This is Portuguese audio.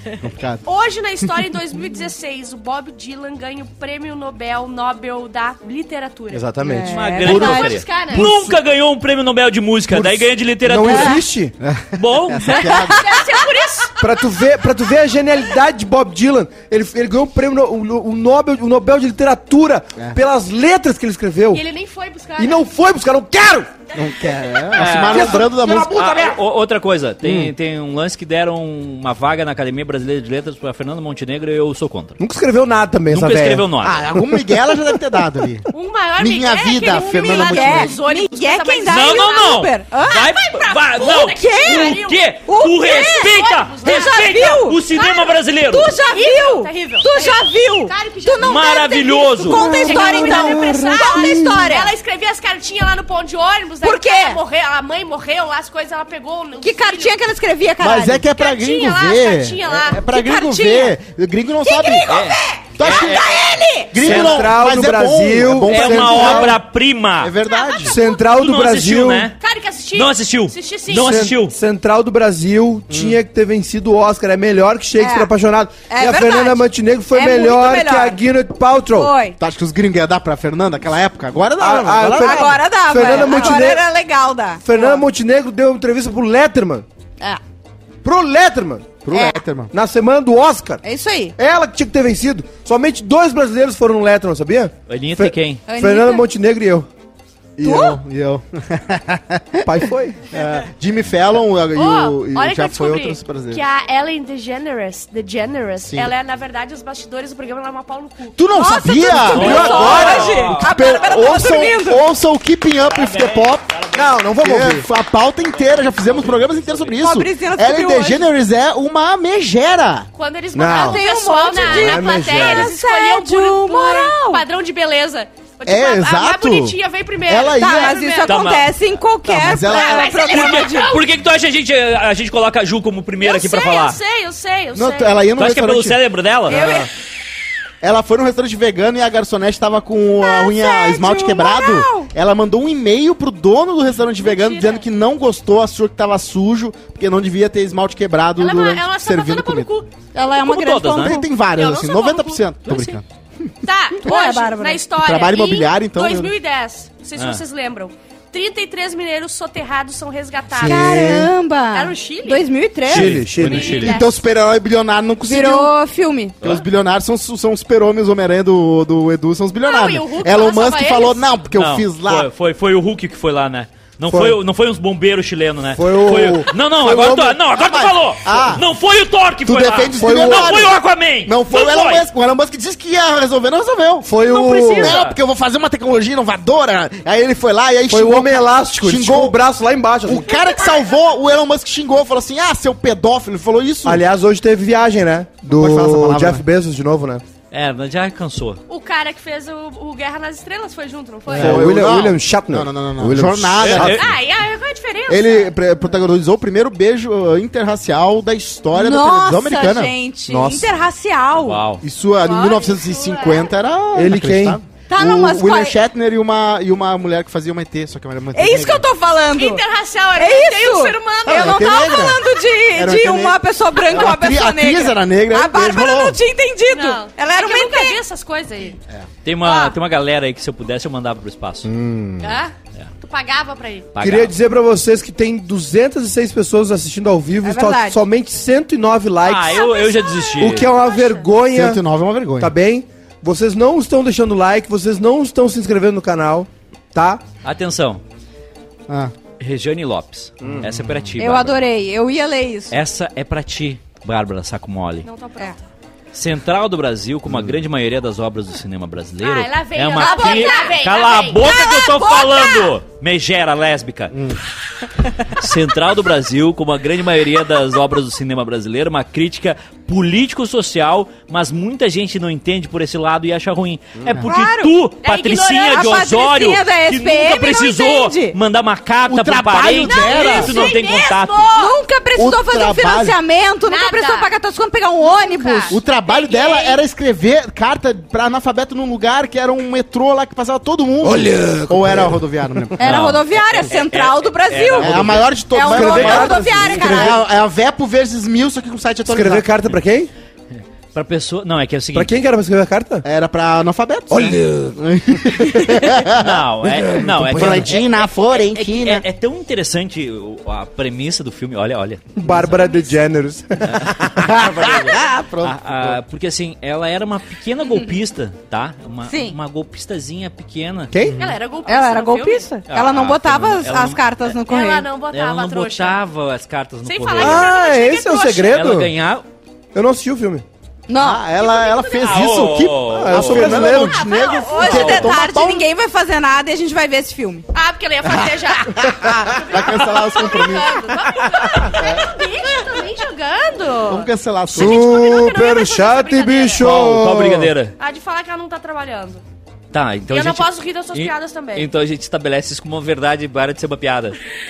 Complicado. Hoje na história, em 2016, o Bob Dylan ganha o prêmio Nobel Nobel da Literatura. Exatamente. Uma É grande verdade. porcaria. Buscar, né? Nunca ganhou um prêmio Nobel de música, daí ganha de Não literatura. existe. Bom, né? Deve ser por isso. pra, tu ver, pra tu ver a genialidade de Bob Dylan, ele, ele ganhou o prêmio, no- o, no- o Nobel, o Nobel de Literatura pelas letras que ele escreveu. E ele nem foi buscar. E não foi buscar, não quero! Não quer. É, se malandrando da Filha música. puta Ah, merda! o- outra coisa, tem, tem um lance que deram uma vaga na Academia Brasileira de Letras para Fernando Montenegro e eu sou contra. Nunca escreveu nada também, Nunca essa velha. escreveu nome. Ah, algum Miguel ela já deve ter dado ali. Um maior Minha Miguel, vida, Fernanda aquele filme lá Montenegro. dos ônibus, Miguel essa quem mais- dá Não, Não, Aí não, o não! Uber. Ah, vai, pra vai, puta não! O que quê? pariu. O quê? O Tu quê? respeita! Ônibus, né? Respeita Viu? o cinema Claro. brasileiro! Tu já viu? tá Terrível, Tu já viu? Claro que já Tu não vi. deve ter Maravilhoso. visto. Conta a história Chegava então. na depressão, Conta a história. Ela é escrevia as cartinhas lá no pão de ônibus. daí Por o quê? cara Morreu, a mãe morreu, as coisas ela pegou. um- os Que filhos. cartinha que ela escrevia, caralho? Mas é que é pra Cartinha gringo lá, ver. cartinha lá. É, é pra Que gringo cartinha? ver. O gringo não sabe. Gringo Tu acha ele! Gringo não, Central mas do é Brasil. bom. É, bom É pra uma gringo. obra-prima! É Tá, verdade. Central Tu do não assistiu, Brasil. né? Claro que assisti. Não assistiu. Assisti sim. Não Cen- assistiu. Central do Brasil tinha que ter vencido o Oscar. É melhor que Shakespeare É. apaixonado. É e a verdade. Fernanda Montenegro foi É melhor, muito melhor. que a Gwyneth Paltrow. Foi. Tu acha que os gringos iam dar pra Fernanda naquela época? Agora dá. Ah, ah, agora Fer- dá. Agora dava. Fernanda Agora Montenegro- era legal da. Fernanda Montenegro deu uma entrevista pro Letterman. É. Pro Letterman. Pro Letterman. Na semana do Oscar. É isso aí. Ela que tinha que ter vencido. Somente dois brasileiros foram no Letterman, sabia? Anitta e quem? Anitta. Fernanda Montenegro e eu. E eu, e eu. O pai foi. É, Jimmy Fallon e, Ô, o, e olha que eu já foi descobri outros brasileiros. que a Ellen DeGeneres, DeGeneres Sim. ela é, na verdade, os bastidores do programa, ela é uma pau no cu. Tu não Nossa, sabia? tu descobriu Olha só hoje? A Bárbara tá tava dormindo. ouçam, ouçam o Keeping Up with the Pop. Não, não vamos ouvir. que é A pauta inteira, já fizemos programas inteiros sobre isso. Pobrezinha, ela Ellen descobriu DeGeneres é uma megera. Quando eles Não. mandaram o Tem um pessoal monte na, de É, na plateia, Assédio eles escolhiam por, por moral. padrão de beleza. Tipo, É, a- A mais exato. bonitinha veio primeiro. Ela Tá, ia- mas isso Tá, mas- acontece em qualquer mas ela- pra- Mas ela- programa Por de... quê? Por que, que tu acha que a gente, a gente coloca a Ju como primeira eu aqui sei, pra falar? Eu sei, eu sei, eu Não, sei. ela ia Tu no acha que é pelo restaurante. cérebro dela? Ah. Ela foi num restaurante vegano e a garçonete tava com a Ah, unha Assédio esmalte quebrado. moral. Ela mandou um e-mail pro dono do restaurante vegano dizendo que não gostou, achou que tava sujo, porque não devia ter esmalte quebrado Ela, é uma- durante ela só tá servindo toda pau no comida. cu. Ela é uma Como grande todas, né? fã. Tem, tem várias, Eu não assim, sou pau no 90%. Tô cu. brincando. Tá, é, hoje, Bárbara? na história. Trabalho em imobiliário, então, né? 2010, não sei se Ah. vocês lembram. 33 mineiros soterrados são resgatados. Caramba! Era no Chile? 2003. Chile, Foi no Chile. Chile. Então o super-herói bilionário não conseguiu. Virou filme. Porque os bilionários são, são os super-homens, o Homem-Aranha do, do Edu são os bilionários. Não, e o Hulk Elon lançava Musk eles? falou, não, porque eu Não, fiz lá. Foi, foi, foi o Hulk que foi lá, né? Não Foi. foi, o- não foi uns bombeiros chilenos, né? Foi o- Não, não, foi agora, o tu, homem- não, agora Ah, tu mas- falou! Ah. não foi o Thor que Tu foi lá! defende os Foi o- Não bilionários. foi o Aquaman! Não foi o Elon Musk. O Elon Musk disse que ia resolver, não resolveu. Foi não o- Precisa. Não, Não, porque eu vou fazer uma tecnologia inovadora. Aí ele foi lá e aí Foi o xingou- Homem Elástico. ele Xingou o braço lá embaixo. assim. O cara que salvou, o Elon Musk xingou, falou assim, ah, seu pedófilo. Ele falou isso. Aliás, hoje teve viagem, né? pode falar essa Do palavra, Jeff né? Bezos de novo, né? É, mas já cansou. O cara que fez o, o Guerra nas Estrelas foi junto, não foi? Foi. o É, William- É, não. William Shatner. Não, não, não. não, não. William Jornada. Shatner. Ah, e aí, qual é a diferença. Ele pre- protagonizou o primeiro beijo uh, interracial da história da televisão americana. gente. Nossa. Interracial. Uau. Isso ah, em 1950 era. Ele quem? inacreditável. é Tá, o não, mas William qual- Shatner e uma, e uma mulher que fazia uma ET, só que era uma ET É isso que eu tô falando. Interracial, era É tem um isso. ser humano. Ah, Eu não Era tava negra. falando Era de, de até uma negra. pessoa branca ou A uma atri- pessoa a atriz negra. era negra, A e eles Bárbara rolou. não tinha entendido. Não. Ela era É que uma eu nunca ET. vi essas coisas aí. Tem uma, Ah. tem uma galera aí que se eu pudesse eu mandava pro espaço. Hã? É. Tu pagava pra ir. É, Pagava. Hum. Queria dizer pra vocês que tem 206 pessoas assistindo ao vivo É e só- verdade. somente 109 Ah, likes. eu, eu já desisti. o que é uma vergonha. 109 é uma vergonha. Tá bem? Vocês não estão deixando like, vocês não estão se inscrevendo no canal, tá? Atenção, Ah. Regiane Lopes. Hum. Essa é pra ti, Eu Bárbara. adorei. Eu ia ler isso. Essa é pra ti, Bárbara Saco Mole. Não tô pronta. Central do Brasil, como a grande maioria das obras do cinema brasileiro, Ai, lá vem, é lá uma vem, lá cri- vem, lá Cala a vem. boca que eu tô falando! Megera lésbica. Central do Brasil, como a grande maioria das obras do cinema brasileiro, uma crítica político-social, mas muita gente não entende por esse lado e acha ruim. Hum. É porque Claro. tu, É Patricinha ignorante. de A Osório, Patricinha da que SPM nunca não precisou entende. mandar uma carta pro O trabalho parente, dela. tu não Sim tem mesmo. contato. Nunca precisou O fazer trabalho- um financiamento, nunca Nada. precisou pagar tuas contas, pegar um ônibus. O trabalho Peguei. dela era escrever carta pra analfabeto num lugar que era um metrô lá que passava todo mundo. Olha, Ou era rodoviário, não lembro. Era Não. rodoviária, central do Brasil. É a maior de todas. É uma Mas- rodoviária, rodoviária, Escrever- cara. É, a, é a Vepo versus Mil, só que com o site atualizado. Escrever carta pra quem? Pra pessoa. Não, é que é o seguinte. Pra quem que era pra escrever a carta? Era pra analfabetos. olha. Não, é, não, é que- Florentina, É, que- Florentina. né? é- é tão interessante o- a premissa do filme, olha, olha. Bárbara DeGeneres. ah, pronto. A- a- porque assim, ela era uma pequena golpista, tá? Uma, Sim. uma golpistazinha pequena. Quem? Ela era golpista. Ela era no filme. golpista. Ah, Ela não ah, botava Fernanda, as, ela as não- cartas no correio. Ela não botava Ela não trouxa. botava as cartas no Sem correio. falar Ah, Cheguei esse é o trouxa. segredo? ela ganhar. Eu não assisti o filme. Não. Ah, ela, ela fez Ah, isso ô, aqui. ô, ô, ô, é ô, ô, Montenegro Hoje de tentou matar tarde um- ninguém vai fazer nada e a gente vai ver esse filme. Ah, porque ela ia fazer já. Vai cancelar os compromissos. Bicho, também jogando. Vamos cancelar as coisas. combinou que não ia Super mais chat, fazer essa bicho! Qual, tá Oh. qual brigadeira? A de falar que ela não tá trabalhando. Tá, então E a eu não gente- posso rir das suas en- piadas também. Então a gente estabelece isso como uma verdade para de ser uma piada.